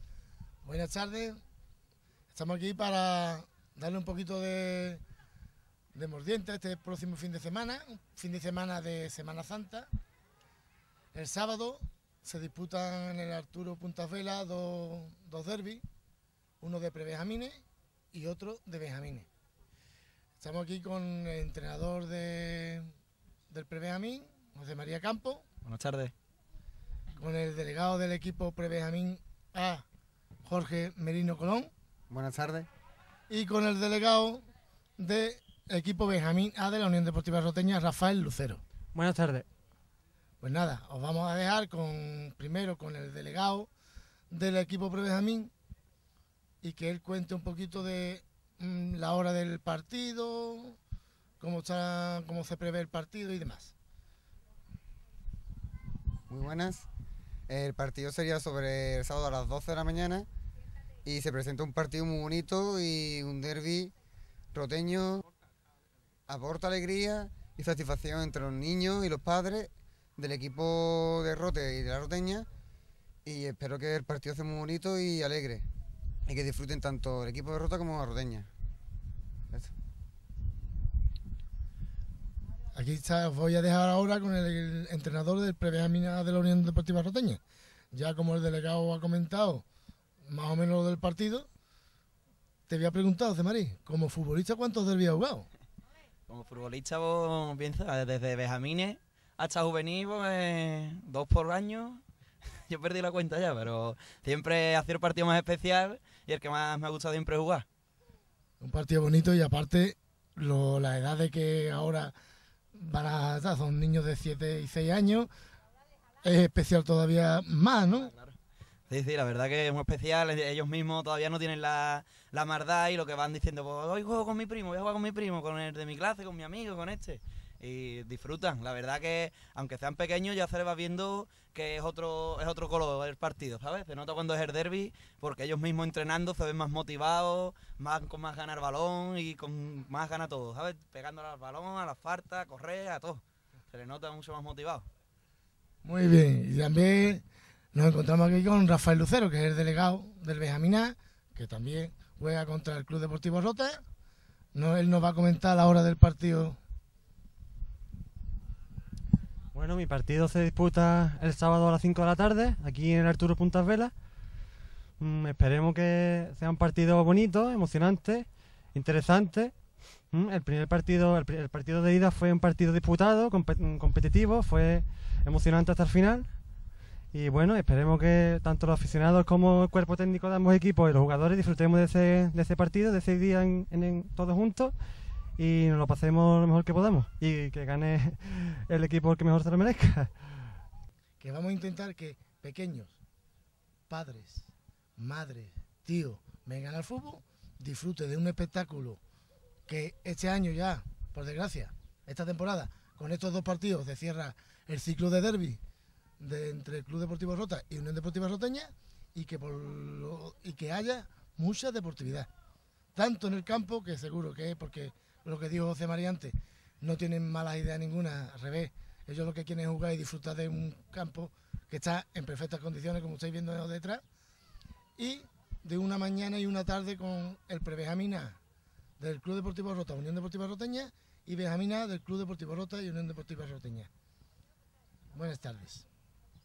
Buenas tardes. Estamos aquí para darle un poquito de, de mordiente este próximo fin de semana, fin de semana de Semana Santa. El sábado se disputan en el Arturo Puntas Vela dos, dos derbis, uno de prebenjamines y otro de benjamines. Estamos aquí con el entrenador de, del prebenjamín, José María Campo, Buenas tardes. Con el delegado del equipo prebenjamín A, Jorge Merino Colón, Buenas tardes. y con el delegado del equipo Benjamín A de la Unión Deportiva Roteña, Rafael Lucero. Buenas tardes. Pues nada, os vamos a dejar con primero con el delegado del equipo Benjamín y que él cuente un poquito de mm, la hora del partido, cómo está, cómo se prevé el partido y demás. Muy buenas. El partido sería sobre el sábado a las 12 de la mañana y se presenta un partido muy bonito y un derby roteño. Aporta alegría y satisfacción entre los niños y los padres del equipo de Rote y de la Roteña y espero que el partido sea muy bonito y alegre y que disfruten tanto el equipo de Rota como la Roteña. Aquí está, os voy a dejar ahora con el, entrenador del Prebenjamín A de la Unión Deportiva Roteña. Ya como el delegado ha comentado más o menos lo del partido, te había preguntado, José María, como futbolista, ¿cuántos derbis has jugado? Como futbolista, vos piensas, desde Benjamines hasta juvenil, pues, dos por año. Yo perdí la cuenta ya, pero siempre hacer el partido más especial y el que más me ha gustado siempre jugar. Un partido bonito y aparte lo- la edad de que ahora son niños de 7 y 6 años, es especial todavía más, ¿no? Sí, sí, la verdad que es muy especial. Ellos mismos todavía no tienen la, la maldad y lo que van diciendo, pues hoy juego con mi primo, voy a jugar con mi primo, con el de mi clase, con mi amigo, con este. Y disfrutan. La verdad que, aunque sean pequeños, ya se les va viendo que es otro, es otro color el partido, ¿sabes? Se nota cuando es el derby, porque ellos mismos entrenando se ven más motivados, más, con más ganas al balón y con más ganas todo, ¿sabes? Pegándole al balón, a las faltas, a correr, a todo. Se les nota mucho más motivados. Muy bien, y también nos encontramos aquí con Rafael Lucero, que es el delegado del Benjamín que también juega contra el Club Deportivo Rota. No, él nos va a comentar la hora del partido. Bueno, mi partido se disputa el sábado a las 5 de la tarde, aquí en Arturo Puntas Vela. Mm, esperemos que sea un partido bonito, emocionante, interesante. Mm, el primer partido, el, partido de ida fue un partido disputado, mm, competitivo, fue emocionante hasta el final. Y bueno, esperemos que tanto los aficionados como el cuerpo técnico de ambos equipos y los jugadores disfrutemos de ese, de ese partido, de ese día en- en- todos juntos y nos lo pasemos lo mejor que podamos y que gane el equipo que mejor se lo merezca. que vamos a intentar que pequeños, padres, madres, tíos, vengan al fútbol, disfruten de un espectáculo que este año ya, por desgracia, esta temporada, con estos dos partidos se cierra el ciclo de derby de, entre el Club Deportivo Rota y Unión Deportiva Roteña y que, por lo- y que haya mucha deportividad. Tanto en el campo, que seguro que es porque lo que dijo José María antes, no tienen malas ideas ninguna, al revés. Ellos lo que quieren es jugar y disfrutar de un campo que está en perfectas condiciones, como estáis viendo detrás, y de una mañana y una tarde con el prebenjamina del Club Deportivo Rota, Unión Deportiva Roteña, y Benjamina del Club Deportivo Rota y Unión Deportiva Roteña. Buenas tardes.